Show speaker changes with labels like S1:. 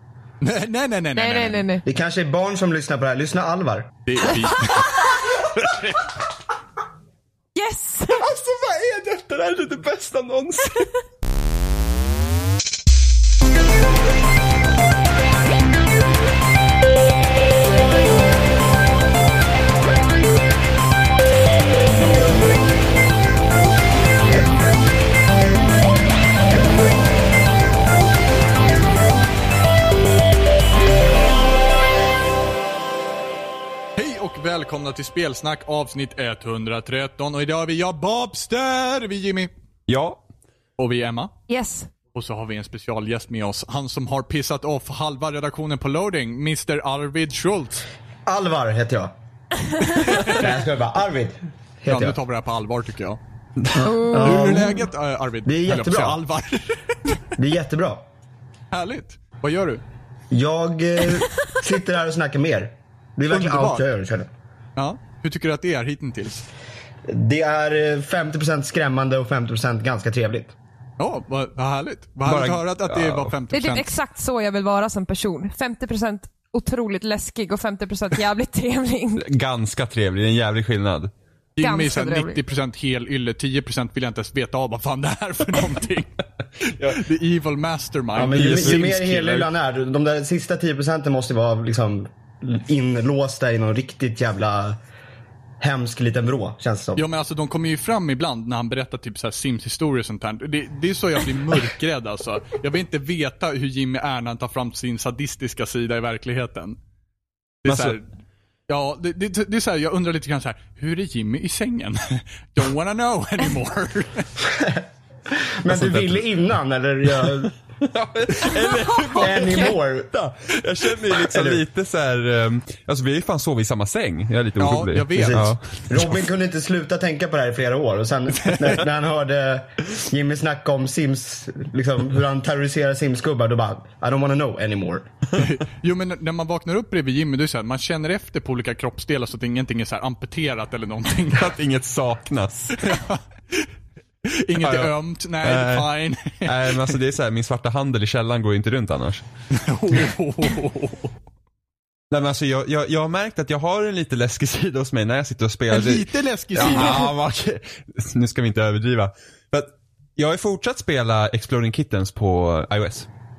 S1: Nej, nej, nej, nej,
S2: Nej, nej, nej, nej.
S3: Det kanske är barn som lyssnar på det här. Lyssna Alvar.
S4: Det är vi.
S2: Yes!
S4: Alltså vad är detta? Det här är det bästa någonsin.
S1: Hej och välkomna till Spelsnack avsnitt 113 och idag är vi jag Babster, vi är Jimmy
S4: Ja.
S1: och vi är Emma.
S2: Yes.
S1: Och så har vi en specialgäst med oss, han som har pissat off halva redaktionen på loading, Mr Arvid Schultz.
S3: Alvar heter jag. Nej jag skojar bara. Arvid
S1: Ja,
S3: heter
S1: nu
S3: jag.
S1: tar vi det här på allvar tycker jag. Hur är läget eh, Arvid?
S3: Det är
S1: Höll jag på att säga,
S3: jättebra.
S1: Alvar.
S3: Det är jättebra.
S1: Härligt. Vad gör du?
S3: Jag eh, sitter här och snackar med er. Det är verkligen
S1: Underbart.
S3: allt jag gör känner jag.
S1: Ja, hur tycker du att det är hittills?
S3: Det är eh, 50% skrämmande och 50% ganska trevligt.
S1: Ja, vad, vad härligt. Vad härligt
S4: Bara-
S1: att höra att, att det
S4: ja.
S1: var 50%.
S2: Det är typ exakt så jag vill vara som person. 50% otroligt läskig och 50% jävligt trevlig.
S4: Ganska trevlig, det är en jävlig skillnad.
S1: Jimmy är
S2: Ganska
S1: såhär
S2: bedrövlig.
S1: 90% hel ylle, 10% vill jag inte ens veta av vad fan det är för någonting. The evil mastermind.
S3: Ja, men ju, ju
S4: Sims
S3: mer
S4: killer.
S3: helhyllan är, de där sista 10% måste vara liksom inlåsta i någon riktigt jävla hemsk liten vrå känns det som.
S1: Ja men alltså de kommer ju fram ibland när han berättar typ så här Sims-historier och sånt här. Det, det är så jag blir mörkrädd alltså. Jag vill inte veta hur Jimmy är när han tar fram sin sadistiska sida i verkligheten. Det är
S4: Alltså-
S1: så här, ja, det, det, det är så här, jag undrar lite grann så här, hur är Jimmy i sängen? Don't wanna know anymore.
S3: Men du ville innan eller? Jag, anymore.
S4: Jag känner ju liksom
S3: Eller-
S4: lite så här. ehm, alltså vi har ju fan sovit i samma säng. Jag är lite
S1: Ja,
S4: orolig.
S1: jag vet.
S4: Precis. Ja.
S3: Robin kunde inte sluta tänka på det här i flera år och sen när, när han hörde Jimmy snacka om Sims, liksom, hur han terroriserar Sims-gubbar då bara I don't wanna know anymore.
S1: Jo men när man vaknar upp bredvid Jimmy, det är så här, man känner efter på olika kroppsdelar så att ingenting är så här amputerat eller någonting.
S4: Att inget saknas.
S1: Inget
S4: Ja,
S1: är
S4: ja.
S1: ömt, nej,
S4: Nej.
S1: fine.
S4: Nej men alltså det är så här, min svarta handel i källaren går ju inte runt annars. Nej men alltså jag, jag, jag har märkt att jag har en lite läskig sida hos mig när jag sitter och spelar.
S1: En
S4: Det-
S1: lite läskig sida.
S4: Ja, ah, vad- nu ska vi inte överdriva. För att jag har ju fortsatt spela Exploding Kittens på iOS.